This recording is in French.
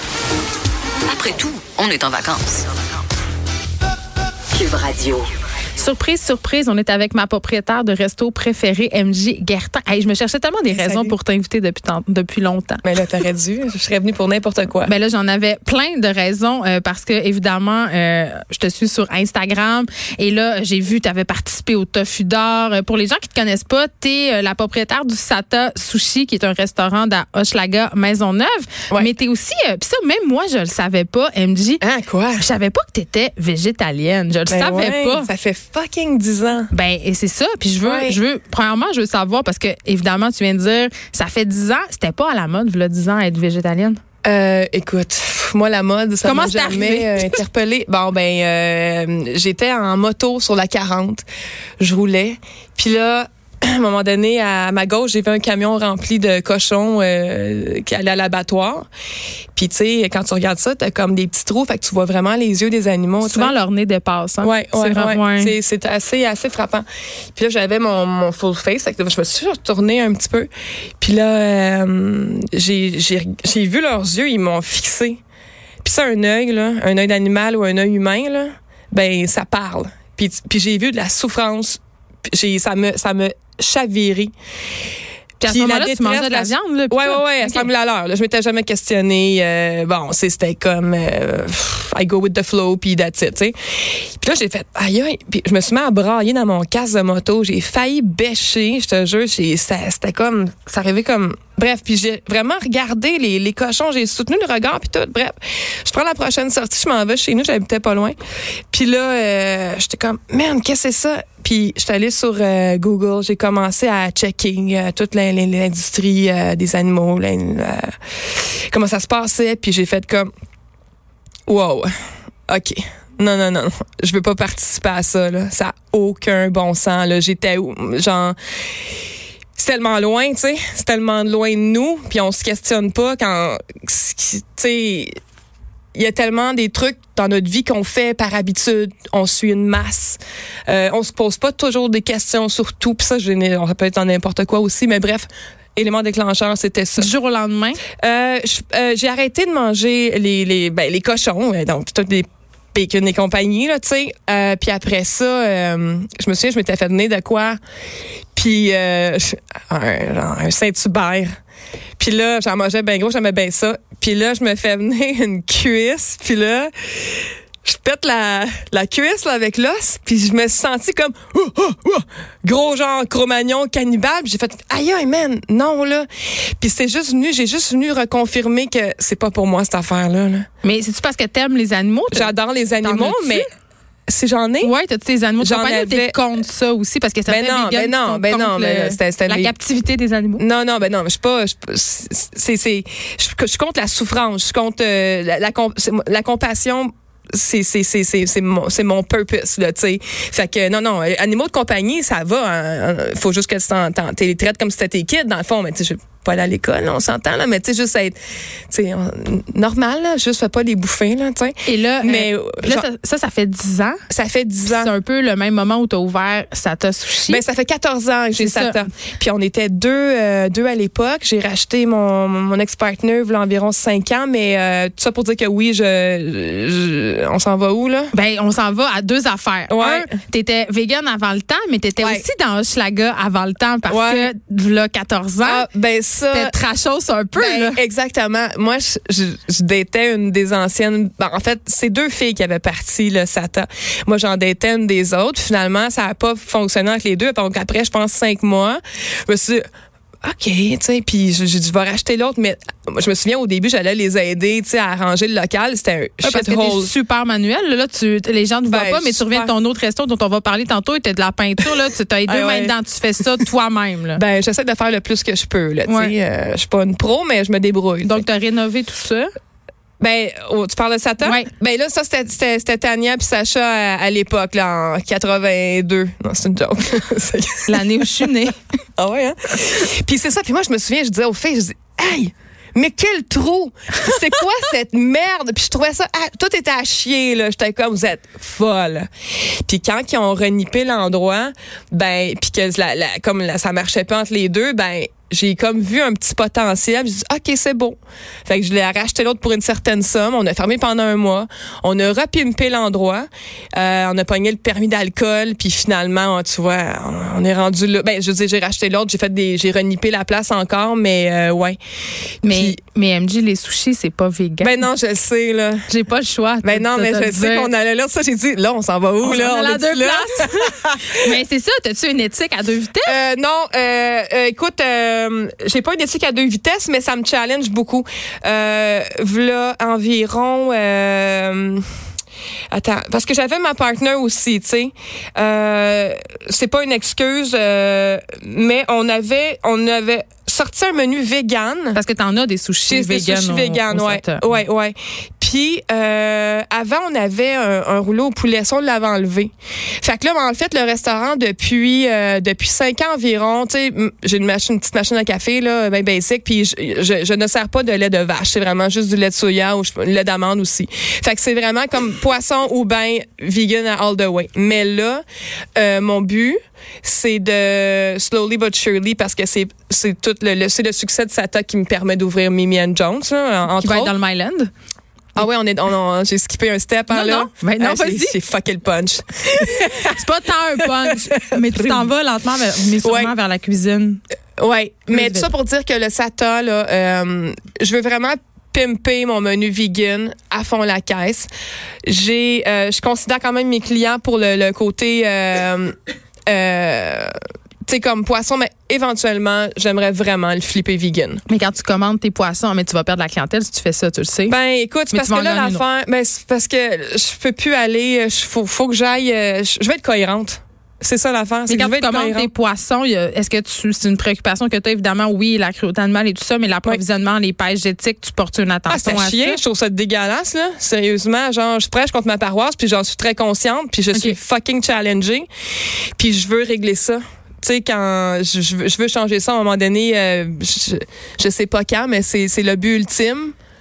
Après tout, on est en vacances. Cube Radio. Surprise, surprise, on est avec ma propriétaire de resto préféré, MJ Gertin. Hey, je me cherchais tellement des raisons Salut. pour t'inviter depuis, tant- depuis longtemps. Mais là, t'aurais dû. Je serais venue pour n'importe quoi. Ben là, j'en avais plein de raisons euh, parce que évidemment, euh, je te suis sur Instagram et là, j'ai vu tu avais participé au Tofu d'or. Euh, Pour les gens qui te connaissent pas, tu es la propriétaire du Sata Sushi qui est un restaurant à Hochelaga Maisonneuve, Ouais. mais tu es aussi euh, puis ça même moi je le savais pas, MJ. Hein, quoi? Je savais pas que tu étais végétalienne, je le Ben savais ouais, pas. Ça fait fucking 10 ans. Ben et c'est ça. Puis je veux, je veux. Premièrement, je veux savoir parce que évidemment, tu viens de dire, ça fait 10 ans, c'était pas à la mode, le 10 ans, être végétalienne? Euh, écoute, moi, la mode, ça m'a jamais euh, interpellée. Bon, ben, euh, j'étais en moto sur la 40. Je roulais. Puis là, à un moment donné, à ma gauche, j'ai vu un camion rempli de cochons euh, qui allait à l'abattoir. Puis, tu sais, quand tu regardes ça, t'as comme des petits trous, fait que tu vois vraiment les yeux des animaux. Souvent, leur nez dépasse. Hein? Ouais, C'est ouais, ouais. C'est- assez, assez frappant. Puis là, j'avais mon, mon full face. fait que je me suis retournée un petit peu. Puis là, euh, j'ai vu leurs yeux, ils m'ont fixé. Puis ça, un œil, là, un œil d'animal ou un œil humain, là, ben, ça parle. Puis, puis j'ai vu de la souffrance. J'ai- ça me, ça me chaviré. Puis à ce moment-là, tu mangeais de la viande, là. Ouais, ouais, ouais, à Ok. ce moment-là, l'heure. Là, je m'étais jamais questionné. euh, bon, c'était comme euh, I go with the flow, puis that's it, tu sais. Puis là, j'ai fait aïe, aïe. Puis je me suis mis à brailler dans mon casque de moto. J'ai failli bêcher, je te jure. ça- C'était comme, ça arrivait comme. Bref, puis j'ai vraiment regardé les, les cochons. J'ai soutenu le regard, puis tout. Bref, je prends la prochaine sortie, je m'en vais chez nous. J'habitais pas loin. Puis là, euh, j'étais comme, man, qu'est-ce que c'est ça? Puis j'étais allée sur euh, Google, j'ai commencé à checker euh, toute l'industrie des animaux, comment ça se passait, puis j'ai fait comme, wow, ok. Non, non, non, non. je veux pas participer à ça. Là. Ça a aucun bon sens. Là. J'étais où? Genre, c'est tellement loin, tu sais. C'est tellement loin de nous, puis on se questionne pas quand, tu sais, il y a tellement des trucs dans notre vie qu'on fait par habitude. On suit une masse. Euh, on se pose pas toujours des questions sur tout. Puis ça, on peut être dans n'importe quoi aussi. Mais bref, élément déclencheur, c'était ça. Du jour au lendemain? Euh, euh, j'ai arrêté de manger les, les, ben, les cochons, euh, donc toutes les bacon et compagnie, là, tu sais. Euh, puis après ça, euh, je me souviens, je m'étais fait donner de quoi? Puis euh, un, un Saint-Hubert. Puis là, j'en mangeais bien gros, j'aimais bien ça. Puis là, je me fais venir une cuisse. Puis là, je pète la, la cuisse là, avec l'os. Puis je me suis sentie comme gros genre Cro-Magnon cannibale. J'ai fait aïe aïe man, non là. Puis c'est juste venu, j'ai juste venu reconfirmer que c'est pas pour moi cette affaire là. là. Mais c'est-tu parce que t'aimes les animaux? J'adore les animaux, mais si j'en ai, Ouais, t'as-tu des animaux de compagnie t'es avais- contre ça aussi? Parce que ça Ben non, ben non, ben non, ben là, c'était- la captivité des animaux. Non, non, ben non, je suis pas. je- C'est, c'est, je, suis contre la souffrance. Je suis contre euh, la, la, la compassion. C'est, c'est, c'est, c'est, c'est mon, c'est mon purpose, là, tu sais. Fait que, non, non, euh, animaux de compagnie, ça va. Il faut juste que tu t'es les traites comme si c'était tes kids, dans le fond. Mais tu sais, pas aller à l'école, là, on s'entend, là. Mais tu sais, juste être, tu on- normal, là. Juste fais pas les bouffer, là, tu. Et là, Mais, euh, là, genre- ça, ça, ça fait 10 ans. Ça fait 10 ans. C'est un peu le même moment où t'as ouvert Sata Sushi. Ben, ça fait 14 ans que j'ai. Satan. Puis on était deux, euh, deux à l'époque. J'ai racheté mon, mon ex-partner il y a environ 5 ans, mais euh, tout ça pour dire que oui, je, je- on s'en va où, là? Ben, on s'en va à deux affaires. Ouais. Un, t'étais vegan avant le temps, mais t'étais Ouais. aussi dans Hochelaga avant le temps parce Ouais. que, là, 14 ans, Ah, ben ça... trashos un peu, Ben, là. exactement. Moi, je, je, je datais une des anciennes. ben, en fait, c'est deux filles qui avaient parti le Sata. Moi, j'en datais une des autres. Finalement, ça n'a pas fonctionné avec les deux. Donc après, je pense cinq mois, je me suis dit, OK, tu sais, puis je vais racheter l'autre, mais je me souviens au début, j'allais les aider, tu sais, à arranger le local. C'était un Ouais, parce que shithole. t'es super manuel. Là, tu, les gens ne voient Ben, pas, mais tu reviens de ton autre resto dont on va parler tantôt. T'as de la peinture, là. Tu as les deux mains dedans. Tu fais ça toi-même, là. Ben, j'essaie de faire le plus que je peux, là, tu sais. Euh, je suis pas une pro, mais je me débrouille. Donc, t'as rénové tout ça. Ben, oh, tu parles de Satan? Ouais. Ben là, ça, c'était- Tania puis Sacha à, à l'époque, là, en 82. Non, c'est une joke. L'année où je suis née. ah ouais, hein? Puis c'est ça. Puis moi, je me souviens, je disais aux filles, je dis, hey, mais quel trou! C'est quoi cette merde? Puis je trouvais ça, ah, tout était à chier, là. J'étais comme, vous êtes folle. Puis quand ils ont renippé l'endroit, ben, puis que la, la- comme la- ça marchait pas entre les deux, ben, j'ai comme vu un petit potentiel. J'ai dit, OK, c'est beau. Fait que je l'ai racheté l'autre pour une certaine somme. On a fermé pendant un mois. On a repimpé l'endroit. Euh, on a pogné le permis d'alcool. Puis finalement, tu vois, on, on est rendu là. Ben, je veux dire, j'ai racheté l'autre. J'ai fait des, j'ai renippé la place encore, mais euh, ouais. Mais, Puis- mais MJ, les sushis, c'est pas vegan. ben non, je sais, là. J'ai pas le choix. Ben non, mais je sais qu'on allait là. Ça, j'ai dit, là, on s'en va où, On là? à est-tu deux places? mais c'est ça, t'as-tu une éthique à deux vitesses? Euh, non, euh, euh, écoute, euh, j'ai pas une éthique à deux vitesses, mais ça me challenge beaucoup. Euh, v'là environ. Euh, Attends, parce que j'avais ma partner aussi, tu sais. Euh, c'est pas une excuse, euh, mais on avait, on avait sorti un menu vegan. Parce que t'en as des sushis J'ai des vegan. sushis vegan, ouais. Ouais, ouais. Puis euh, avant, on avait un, un rouleau au poulet, ça on l'avait enlevé. Fait que là, en fait, le restaurant depuis euh, depuis cinq ans environ, tu sais, j'ai une machine, une petite machine à café là, ben basic, puis je, je, je ne sers pas de lait de vache, c'est vraiment juste du lait de soya ou je- lait d'amande aussi. Fait que c'est vraiment comme poisson ou ben vegan all the way. Mais là, euh, mon but, c'est de slowly but surely parce que c'est c'est tout le, le- c'est le succès de Sata qui me permet d'ouvrir Mimi and Jones là, en- Qui entre va être autres. dans le Myland. Ah ouais, on est on, on- j'ai skippé un step hein, Non, là. non. Ben non, Ah, vas-y. J'ai fucké le punch. C'est pas tant un punch, mais tu t'en vas lentement, vers- mais sûrement Ouais. vers la cuisine. Ouais, mais vite. tout ça pour dire que le Sata là, euh, je veux vraiment pimper mon menu vegan à fond la caisse. J'ai, euh, je considère quand même mes clients pour le, le côté, euh, euh, sais comme poisson, mais éventuellement j'aimerais vraiment le flipper vegan. Mais quand tu commandes tes poissons, mais tu vas perdre la clientèle si tu fais ça, tu le sais. Ben écoute, Mais parce que là l'affaire, ben parce que je peux plus aller, il faut, faut que j'aille, euh, je vais être cohérente. C'est ça l'affaire, mais quand tu commandes tes poissons, est-ce que tu, c'est une préoccupation que tu as évidemment, oui, la cruauté animale et tout ça, mais l'approvisionnement, les pêches éthiques, tu portes une Ah, attention c'est à chier, ça. je trouve ça dégueulasse, là. Sérieusement, genre, je prêche contre ma paroisse, puis j'en suis très consciente, puis je suis fucking challengée, puis je veux régler ça. Tu sais, quand je, veux- changer ça à un moment donné, euh, je, je sais pas quand, mais c'est le but ultime.